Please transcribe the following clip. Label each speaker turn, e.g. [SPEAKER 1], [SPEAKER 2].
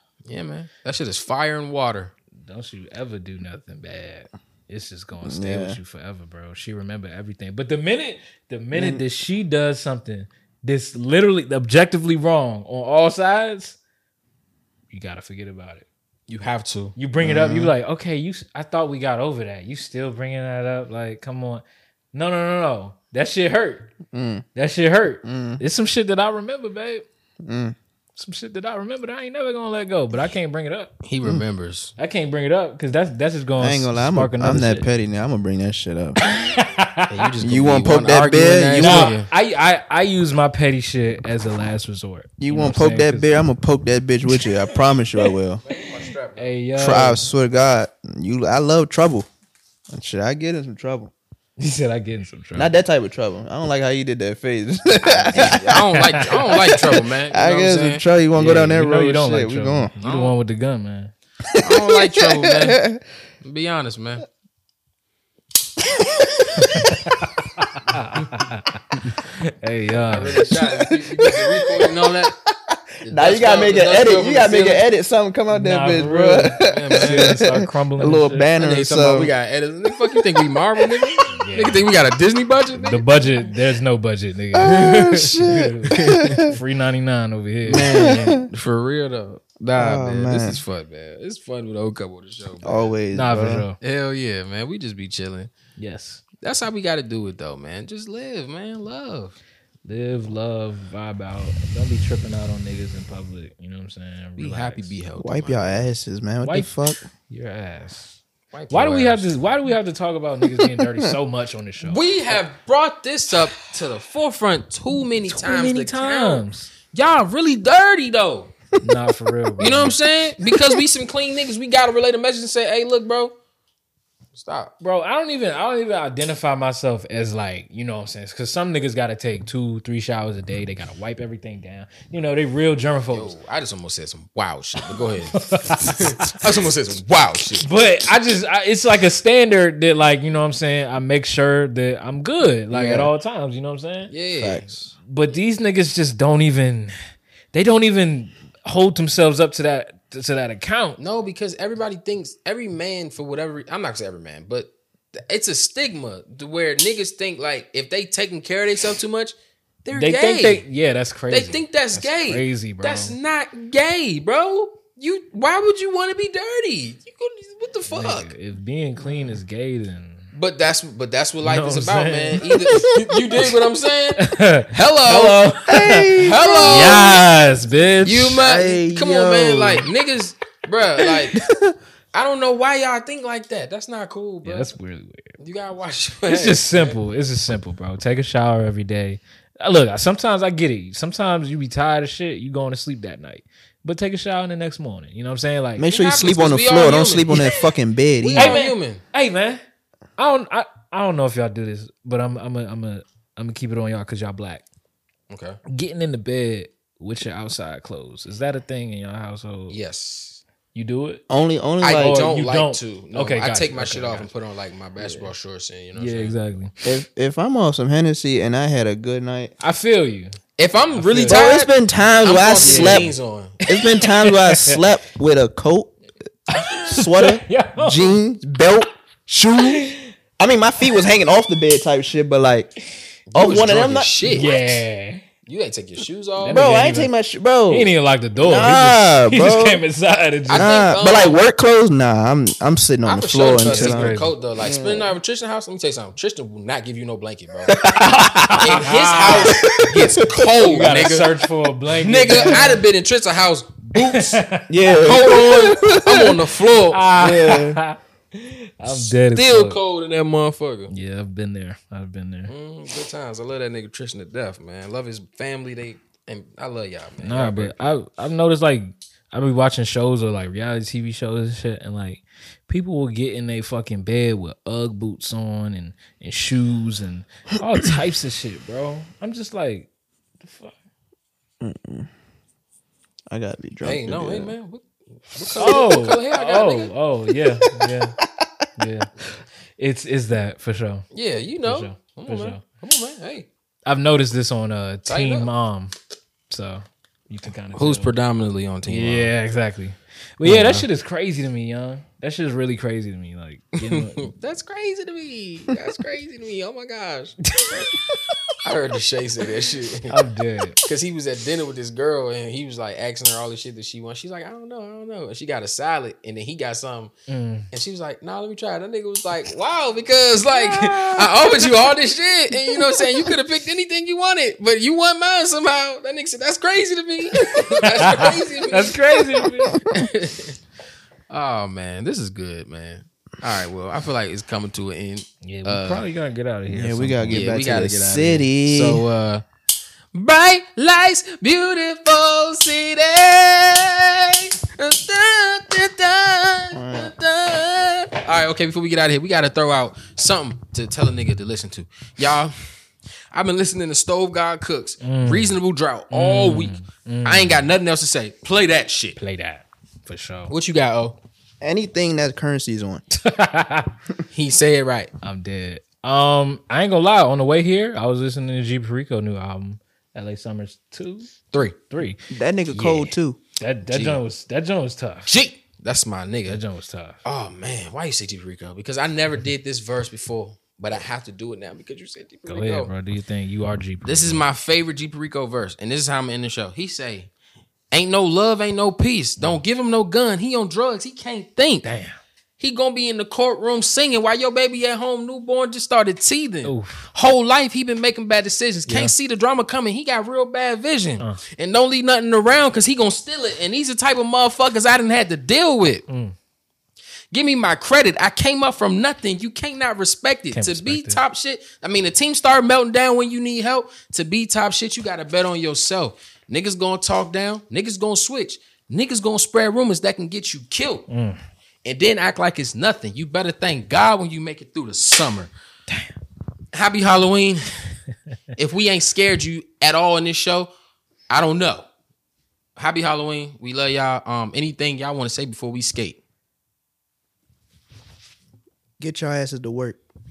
[SPEAKER 1] Yeah, man. That shit is fire and water.
[SPEAKER 2] don't you ever do nothing bad. It's just gonna stay
[SPEAKER 3] Yeah.
[SPEAKER 2] with you forever, bro. She remember everything. But the minute, the minute that she does something that's literally objectively wrong on all sides, you gotta forget about it.
[SPEAKER 1] You have to.
[SPEAKER 2] You bring it up, you like, okay, you. s- I thought we got over that. You still bringing that up? Like, come on. No, no, no, no. That shit hurt. That shit hurt. It's some shit that I remember, babe. Some shit that I remember that I ain't never gonna let go, but I can't bring it up.
[SPEAKER 1] He
[SPEAKER 3] Mm.
[SPEAKER 1] remembers.
[SPEAKER 2] I can't bring it up because that's that's just gonna.
[SPEAKER 3] I ain't gonna lie. I'm, a,
[SPEAKER 2] Oh, spark another
[SPEAKER 3] I'm that
[SPEAKER 2] shit.
[SPEAKER 3] petty now. I'm gonna bring that shit up.
[SPEAKER 1] Yeah, you just
[SPEAKER 3] You
[SPEAKER 1] gonna
[SPEAKER 3] wanna
[SPEAKER 1] be
[SPEAKER 3] poke
[SPEAKER 1] one
[SPEAKER 3] that
[SPEAKER 1] arguing
[SPEAKER 3] bear?
[SPEAKER 1] ass
[SPEAKER 3] You
[SPEAKER 2] No,
[SPEAKER 1] nigga.
[SPEAKER 2] I, I I use my petty shit as a last resort.
[SPEAKER 3] You,
[SPEAKER 2] know
[SPEAKER 3] won't
[SPEAKER 2] what I'm
[SPEAKER 3] poke
[SPEAKER 2] saying?
[SPEAKER 3] that bitch? I'm gonna poke that bitch with you. I promise you, I will.
[SPEAKER 2] 'Cause- Hey yo,
[SPEAKER 3] Tr- I swear to God, you. I love trouble. And Shit, I get in some trouble.
[SPEAKER 2] he said I get in some trouble.
[SPEAKER 3] Not that type of trouble. I don't like how you did that face.
[SPEAKER 1] I don't like I don't like trouble, man. You know
[SPEAKER 3] I
[SPEAKER 1] what I'm
[SPEAKER 3] guess
[SPEAKER 1] saying?
[SPEAKER 3] in trouble. You want
[SPEAKER 2] Yeah,
[SPEAKER 3] to go down that
[SPEAKER 2] you know
[SPEAKER 3] road?
[SPEAKER 2] You don't
[SPEAKER 3] shit,
[SPEAKER 2] like
[SPEAKER 3] we
[SPEAKER 2] trouble.
[SPEAKER 3] going.
[SPEAKER 2] You the one with the gun, man.
[SPEAKER 1] I don't like trouble, man. Be honest, man.
[SPEAKER 2] Hey yo,
[SPEAKER 1] and all that.
[SPEAKER 3] Now you gotta make an edit. You gotta make an edit. Something come out
[SPEAKER 2] Nah,
[SPEAKER 3] that bitch,
[SPEAKER 2] for real.
[SPEAKER 3] bro.
[SPEAKER 2] Shit, start crumbling.
[SPEAKER 3] A
[SPEAKER 2] and
[SPEAKER 3] little
[SPEAKER 2] shit.
[SPEAKER 3] banner or
[SPEAKER 1] Nigga, so we
[SPEAKER 3] something.
[SPEAKER 1] got edit. Nigga, fuck you think we Marvel, nigga? Nigga think we got a Disney budget,
[SPEAKER 2] The
[SPEAKER 1] nigga?
[SPEAKER 2] budget, there's no budget, nigga.
[SPEAKER 3] Oh, shit.
[SPEAKER 2] Free ninety nine over here.
[SPEAKER 1] For real though. Nah,
[SPEAKER 3] Oh,
[SPEAKER 1] man, This
[SPEAKER 3] man.
[SPEAKER 1] is fun, man. It's fun with the old couple of the show. man.
[SPEAKER 3] Always.
[SPEAKER 2] Nah, for
[SPEAKER 3] bro.
[SPEAKER 2] sure.
[SPEAKER 1] Hell yeah, man. We just be chilling.
[SPEAKER 2] Yes.
[SPEAKER 1] That's how we gotta do it though, man. Just live, man. Love.
[SPEAKER 2] Live, love, vibe out. Don't be tripping out on niggas in public. You know what I'm saying?
[SPEAKER 1] Be
[SPEAKER 2] Relax.
[SPEAKER 1] happy, be healthy.
[SPEAKER 3] Wipe
[SPEAKER 1] man.
[SPEAKER 3] y'all asses, man. What
[SPEAKER 2] Wipe-
[SPEAKER 3] the fuck?
[SPEAKER 2] your ass.
[SPEAKER 1] Wipe
[SPEAKER 2] Why do
[SPEAKER 1] your
[SPEAKER 2] we
[SPEAKER 1] ass.
[SPEAKER 2] have to? Why do we have to talk about niggas being dirty so much on this show?
[SPEAKER 1] We have brought this up to the forefront too many times.
[SPEAKER 2] many
[SPEAKER 1] to count.
[SPEAKER 2] times.
[SPEAKER 1] Y'all really dirty though.
[SPEAKER 2] Nah, for real. Bro.
[SPEAKER 1] You know what I'm saying? Because we some clean niggas, we gotta relate a message and say, "Hey, look, bro, stop."
[SPEAKER 2] bro. I don't even. I don't even identify myself as like you know what I'm saying. Because some niggas gotta take two, three showers a day. They gotta wipe everything down. You know they real germaphobes.
[SPEAKER 1] Oh, I just almost said some wild shit, but go ahead. I just almost said some wild shit.
[SPEAKER 2] But I just, I, it's like a standard that, like, you know what I'm saying? I make sure that I'm good, like, at
[SPEAKER 3] Yeah.
[SPEAKER 2] all times, you know what I'm saying?
[SPEAKER 1] Yeah,
[SPEAKER 2] But these niggas just don't even, they don't even hold themselves up to that, to that account.
[SPEAKER 1] no, because everybody thinks every man for whatever. re- I'm not gonna say every man, but th- it's a stigma to where niggas think like if they taking care of themselves too much, they're
[SPEAKER 2] They
[SPEAKER 1] gay.
[SPEAKER 2] think they, yeah, that's crazy.
[SPEAKER 1] They think that's, gay.
[SPEAKER 2] crazy, bro.
[SPEAKER 1] That's not gay, bro. You why would you want to be dirty? You could, what the fuck?
[SPEAKER 2] Nigga, If being clean is gay, then.
[SPEAKER 1] But that's but that's what life
[SPEAKER 2] Know
[SPEAKER 1] is
[SPEAKER 2] what
[SPEAKER 1] about,
[SPEAKER 2] I'm
[SPEAKER 1] man.
[SPEAKER 2] saying?
[SPEAKER 1] Either, you, you dig what I'm saying? Hello,
[SPEAKER 2] Hello.
[SPEAKER 1] hello.
[SPEAKER 2] yes, bitch.
[SPEAKER 1] You must
[SPEAKER 3] Hey,
[SPEAKER 1] come on,
[SPEAKER 3] yo.
[SPEAKER 1] man. Like niggas, bruh, Like I don't know why y'all think like that. That's not cool, bro.
[SPEAKER 2] Yeah, that's really weird.
[SPEAKER 1] you gotta watch. Your
[SPEAKER 2] It's
[SPEAKER 1] ass.
[SPEAKER 2] just simple. It's just simple, bro. Take a shower every day. Uh, Look, I- sometimes I get it. Sometimes you be tired of shit. You going to sleep that night, but take a shower the next morning. You know what I'm saying? Like,
[SPEAKER 3] Make sure you
[SPEAKER 1] happens
[SPEAKER 3] sleep on the
[SPEAKER 1] 'cause we all
[SPEAKER 3] floor. Don't
[SPEAKER 1] human.
[SPEAKER 3] sleep on that fucking bed.
[SPEAKER 1] we
[SPEAKER 3] either.
[SPEAKER 1] all
[SPEAKER 2] man.
[SPEAKER 1] human.
[SPEAKER 2] hey man, I don't, I, I don't know if y'all do this, but I'm, I'm, a, I'm, a, I'm gonna keep it on y'all because y'all black.
[SPEAKER 1] Okay.
[SPEAKER 2] Getting in the bed with your outside clothes is that a thing in your household?
[SPEAKER 1] Yes.
[SPEAKER 2] You do it?
[SPEAKER 3] Only, only
[SPEAKER 1] I
[SPEAKER 3] like
[SPEAKER 1] don't
[SPEAKER 2] you
[SPEAKER 1] like
[SPEAKER 2] don't.
[SPEAKER 1] to. No,
[SPEAKER 2] Okay,
[SPEAKER 1] I
[SPEAKER 2] gotcha.
[SPEAKER 1] take my
[SPEAKER 2] Okay,
[SPEAKER 1] shit off
[SPEAKER 2] gotcha.
[SPEAKER 1] and put on like my basketball shorts and you know. What
[SPEAKER 2] Yeah,
[SPEAKER 1] I'm saying?
[SPEAKER 2] exactly.
[SPEAKER 3] if if I'm off some Hennessy and I had a good night.
[SPEAKER 2] I feel you.
[SPEAKER 1] If I'm really
[SPEAKER 3] Bro,
[SPEAKER 1] tired,
[SPEAKER 3] it's been times
[SPEAKER 1] I'm
[SPEAKER 3] where I
[SPEAKER 1] fucking
[SPEAKER 3] slept.
[SPEAKER 1] jeans on.
[SPEAKER 3] It's been times where I slept with a coat, sweater,
[SPEAKER 2] Yo.
[SPEAKER 3] jeans, belt, shoes. I mean, my feet was hanging off the bed type shit, but like, off
[SPEAKER 1] was
[SPEAKER 3] one of
[SPEAKER 1] drunk
[SPEAKER 3] them.
[SPEAKER 1] as
[SPEAKER 3] Not,
[SPEAKER 1] shit.
[SPEAKER 2] Yeah,
[SPEAKER 1] You ain't take your shoes off.
[SPEAKER 2] That
[SPEAKER 3] bro,
[SPEAKER 2] nigga
[SPEAKER 3] I
[SPEAKER 2] ain't
[SPEAKER 3] ain't
[SPEAKER 2] even-
[SPEAKER 3] take my shit, bro.
[SPEAKER 2] he didn't even lock the door.
[SPEAKER 3] Nah,
[SPEAKER 2] he, just, he just
[SPEAKER 3] bro.
[SPEAKER 2] came inside and just.
[SPEAKER 3] Nah,
[SPEAKER 1] think,
[SPEAKER 3] but
[SPEAKER 1] um,
[SPEAKER 3] like work clothes, nah. I'm I'm sitting on
[SPEAKER 1] I'm for
[SPEAKER 3] the
[SPEAKER 1] sure
[SPEAKER 3] floor
[SPEAKER 1] trust
[SPEAKER 3] until
[SPEAKER 1] him with
[SPEAKER 3] I'm,
[SPEAKER 1] a coat though. Like spending night with Tristan house. Let me tell you something. Tristan will not give you no blanket, bro. and his house gets cold,
[SPEAKER 2] You gotta
[SPEAKER 1] nigga.
[SPEAKER 2] search for a blanket.
[SPEAKER 1] Nigga, I'd have been in Tristan's house. Boots, coat
[SPEAKER 3] yeah.
[SPEAKER 1] on. I'm on the floor.
[SPEAKER 2] Ah. I'm dead.
[SPEAKER 1] still
[SPEAKER 2] as fuck.
[SPEAKER 1] cold in that motherfucker.
[SPEAKER 2] Yeah, I've been there. I've been there.
[SPEAKER 1] Mm, good times. I love that nigga Tristan to death, man. Love his family. They and I love y'all, man.
[SPEAKER 2] Nah, but I I've noticed like I've been watching shows or like reality TV shows and shit, and like people will get in their fucking bed with UGG boots on and and shoes and all types of shit, bro. I'm just like,
[SPEAKER 3] I gotta be drunk.
[SPEAKER 1] Hey,
[SPEAKER 3] to
[SPEAKER 1] no,
[SPEAKER 3] do
[SPEAKER 1] hey
[SPEAKER 3] that.
[SPEAKER 1] man. What, what color,
[SPEAKER 2] oh,
[SPEAKER 1] what color hair I got,
[SPEAKER 2] oh,
[SPEAKER 1] nigga?
[SPEAKER 2] oh, yeah, yeah, yeah. It's it's that for sure.
[SPEAKER 1] Yeah, you know.
[SPEAKER 2] sure,
[SPEAKER 1] Come
[SPEAKER 2] for
[SPEAKER 1] on, man.
[SPEAKER 2] sure.
[SPEAKER 1] Come on, man. Hey.
[SPEAKER 2] I've noticed this on uh
[SPEAKER 1] Tighten
[SPEAKER 2] Teen
[SPEAKER 1] up.
[SPEAKER 2] Mom, so you can kind of
[SPEAKER 1] Who's predominantly on team? Live?
[SPEAKER 2] Yeah, exactly. But yeah, that shit is crazy to me, young. That shit is really crazy to me. Like, you know,
[SPEAKER 1] That's crazy to me. That's crazy to me. Oh my gosh. I heard Deshae say that shit.
[SPEAKER 2] I'm dead.
[SPEAKER 1] Cause he was at dinner with this girl and he was like asking her all the shit that she wants. She's like, I don't know, I don't know. And she got a salad and then he got something.
[SPEAKER 2] Mm.
[SPEAKER 1] And she was like, Nah, let me try it. That nigga was like, Wow, because like I offered you all this shit. And you know what I'm saying? You could have picked anything you wanted, but you want mine somehow. That nigga said, That's crazy to me. That's crazy to me.
[SPEAKER 2] That's crazy. man.
[SPEAKER 1] oh man, this is good, man. All right, well, I feel like it's coming to an end.
[SPEAKER 2] Yeah, we
[SPEAKER 1] Uh,
[SPEAKER 2] probably gonna get out of here.
[SPEAKER 3] Yeah, we gotta get
[SPEAKER 1] Yeah,
[SPEAKER 3] back
[SPEAKER 1] we
[SPEAKER 3] to
[SPEAKER 1] gotta
[SPEAKER 3] the
[SPEAKER 1] get outta here.
[SPEAKER 3] city.
[SPEAKER 1] So uh Bright lights, beautiful city. All right, okay, before we get out of here, we got to throw out something to tell a nigga to listen to. Y'all, I've been listening to Stove God Cooks, Reasonable Drought all week. I ain't got nothing else to say. Play that shit.
[SPEAKER 2] Play that for sure.
[SPEAKER 1] What you got, oh?
[SPEAKER 3] Anything that currency's on.
[SPEAKER 1] He said right.
[SPEAKER 2] I'm dead. Um, I ain't gonna lie. On the way here, I was listening to G Perico new album, L.A. Summers two,
[SPEAKER 1] Three.
[SPEAKER 2] three.
[SPEAKER 3] That nigga cold too.
[SPEAKER 2] That that
[SPEAKER 1] Gee.
[SPEAKER 2] joint was that joint was tough.
[SPEAKER 1] G. That's my
[SPEAKER 2] That
[SPEAKER 1] nigga.
[SPEAKER 2] joint was tough.
[SPEAKER 1] Oh man, why you say Deep Rico? Because I never did this verse before, but I have to do it now because you said Deep
[SPEAKER 2] Go
[SPEAKER 1] Rico.
[SPEAKER 2] ahead, bro. Do you think you are G?
[SPEAKER 1] This is my favorite G Perico verse, and this is how I'm in the show. He say, "Ain't no love, ain't no peace. Don't give him no gun. He on drugs. He can't think.
[SPEAKER 2] Damn.
[SPEAKER 1] He gonna be in the courtroom singing while your baby at home, newborn, just started teething.
[SPEAKER 2] Oof.
[SPEAKER 1] Whole life he been making bad decisions. Can't
[SPEAKER 2] Yeah. Uh.
[SPEAKER 1] see the drama coming. He got real bad vision, and don't leave nothing around because he gonna steal it. And these the type of motherfuckers I didn't had to deal with."
[SPEAKER 2] Mm.
[SPEAKER 1] Give me my credit. I came up from nothing. You can't not respect it.
[SPEAKER 2] Can't
[SPEAKER 1] to be
[SPEAKER 2] respect it.
[SPEAKER 1] top shit, I mean, the team started melting down when you need help. To be top shit, you got to bet on yourself. Niggas gonna talk down. Niggas gonna switch. Niggas gonna spread rumors that can get you killed.
[SPEAKER 2] Mm.
[SPEAKER 1] And then act like it's nothing. You better thank God when you make it through the summer. Damn. Happy Halloween. if we ain't scared you at all in this show, I don't know. Happy Halloween. We love y'all. Um, anything y'all want to say before we skate?
[SPEAKER 3] Get your asses to work.